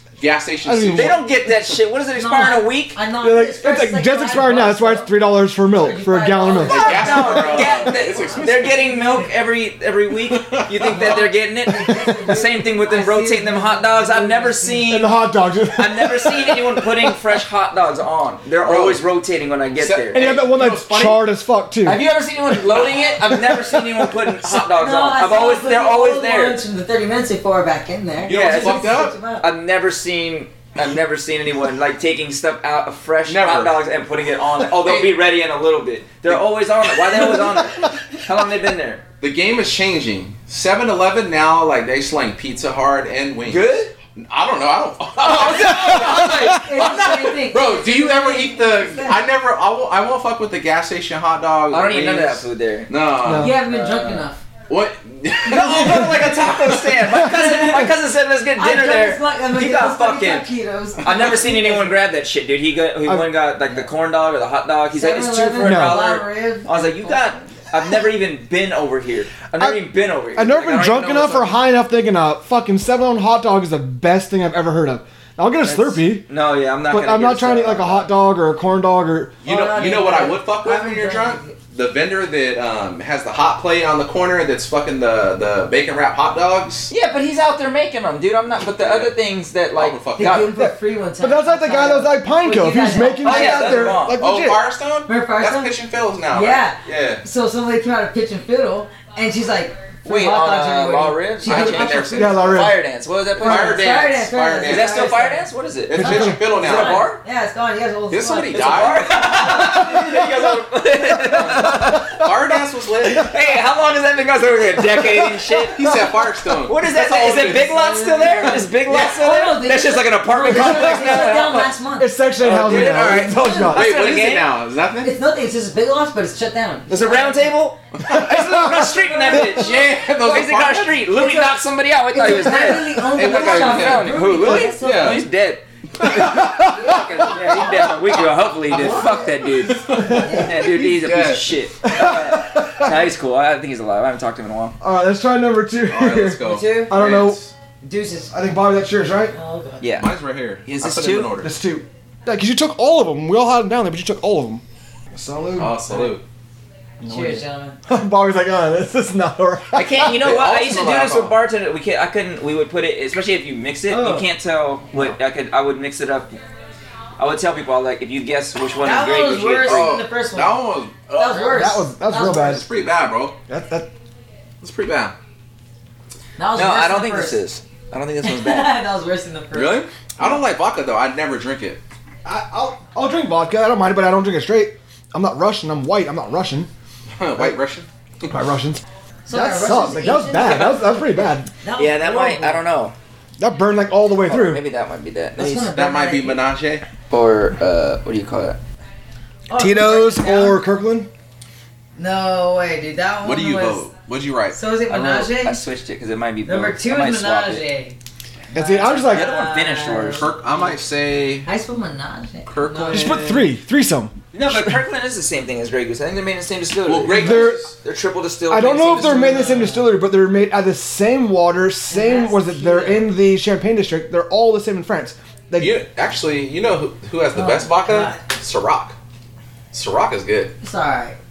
gas station. I don't soup. even- They don't get that shit. What does it expire in a week? I know. They're like, it's like just expired now. That's why it's three dollars for milk for a gallon of milk. Fuck gas no, is gross. ga- It's they- expensive. they're getting milk every every week. You think that they're getting it? The same thing with them rotating them hot dogs. I've never And the seen hot dogs. I've never seen anyone putting fresh hot dogs on. They're always rotating when I get Except- And there. you have that one You know that's what's funny? charred as fuck too. Have you ever seen anyone loading it? I've never seen anyone putting hot dogs on. I've always they're always there. From the 30 minutes before back in there. You know what's Just fucked up? switch 'em up. I've never seen I've never seen anyone like taking stuff out of fresh Never. hot dogs and putting it on. Oh, they'll be ready in a little bit. They're always on it. Why they always on it? How long they been there? The game is changing. 7-Eleven now, like they slang pizza hard and wings. Good. I don't know. I don't. It's the same thing. Bro, do you ever eat the? I never. I won't. I won't fuck with the gas station hot dogs. I don't eat none of that wings. food there. No. You haven't been drunk enough. What? No, I'll go to like a taco stand. My cousin, my cousin said, let's get dinner there. You got fucking- I've never seen anyone grab that shit, dude. He got, he I've- one got like the corn dog or the hot dog. He's like, it's two for No. a dollar. I was like, you got. I've never even been over here. I've never I've- even been over here. I've never Like, I been don't drunk even know enough or what's up. high enough thinking a fucking seven on hot dog is the best thing I've ever heard of. I'll get a Slurpee, No, yeah, I'm not. but gonna I'm get not trying to eat upset. like a hot dog or a corn dog or. You know. You know what I would fuck with when you're drunk. The vendor that um, has the hot plate on the corner that's fucking the the bacon wrap hot dogs. Yeah, but he's out there making them, dude. I'm not. But the other things that like, Oh, fuck. They got- gave him for free one time. But that's like the guy that was like Pineco. Well, If he you was guys- making oh, shit yeah, out that's there, wrong. like Oh, legit. Firestone. Remember Firestone? That's pitch and fills now. Yeah. Right? Yeah. So somebody came out of Pitch and Fiddle, and she's like, Wait, on, hot dogs uh, everywhere. Law Ridge? She I goes, haven't been there since. Yeah, La Red. fire dance. What was that? place? Fire Fire dance. dance, Fire fire dance. Is that still fire dance? What is it? It's pitch and fiddle now. Is it a bar? Yeah, it's gone. You guys old Did as somebody fuck. die? You guys are- Fire dance was lit. Hey, how long has that been going? So like a decade and shit. He said Firestone. What is that? That's all Is it Big Lot still there? Is Big Lot still Oh, no, there? they- That's just like an They apartment shut complex it down now. last month. It's section eight housing dude, now. all right. It's all gone. Wait, That's what the is game. it now? Is nothing? It's nothing. It's just a big loss, but it's shut down. There's a round table. I used to live across the street in that bitch. Yeah, those Crazy across apartments? the street. Louis knocked somebody out. I thought he was It's a dead. privately owned Hey, what gun guy shop. you telling? Brewery. Who, Louis? That's so Yeah. Oh, he's dead. Fucking- yeah, he's dead from a week ago. Hopefully he did. Fuck that dude. That dude, he's a piece Yeah. of shit. Uh, nah, he's cool. I think he's alive. I haven't talked to him in a while. All right, let's try number two. All right, let's go. Me too. I don't know. It's- Deuces. I think Bobby, that's yours, right? Oh, God. Yeah. Mine's right here. Is I this put them in two? order. That's two. Yeah, because you took all of them. We all had them down there, but you took all of them. Salute. Oh, salute. Cheers, gentlemen. Bobby's like, oh, this is not alright. I can't. You know They what? I all used to do smell this alcohol. with bartender. We can't. I couldn't. We would put it, especially if you mix it. Oh. You can't tell what I could. I would mix it up. I would tell people I like if you guess which one That is one grape. was which one- worse. oh, the first one. That one was. uh, That was worse. Oh, That was- that was real bad. It's pretty bad, bro. That, that, It's pretty bad. That was No, worse I than don't the think first. this is. I don't think this one's bad. that was worse than the first. Really? I don't like vodka though. I'd never drink it. I, I'll, I'll drink vodka. I don't mind it, but I don't drink it straight. I'm not Russian. I'm white. I'm not Russian. White Russian. By Russians. So That the sucks. Russians, Like, that was Asians- bad. That was, that was pretty bad. That was yeah, that might. I horrible. don't know. That burned like all the way Oh, through. maybe that might be that. That's not a That bad might be idea. Menage. Or uh, what do you call it? Oh, Tito's you write it down? or Kirkland? No way, dude. That one What do you was... vote? What'd you write? Um, So is it I, wrote, I Menage? switched it because it might be. Number both. two I might is swap it. Menage. And see, I'm just The like, other one finished worse. Kirk. I might say. Uh, I spelled Menage. Kirkland. just put three, threesome. No, but Kirkland is the same thing as Grey Goose. I think they're made in the same distillery. Well, Grey They're- Goose. They're triple distilled. I don't made in know if they're made in the same distillery. distillery, but they're made out of the same water, same that's was it? They're cute. in the Champagne district. They're all the same in France. They, You actually, you know who, who has the Oh, best vodka? God. Ciroc. Ciroc is good. It's alright.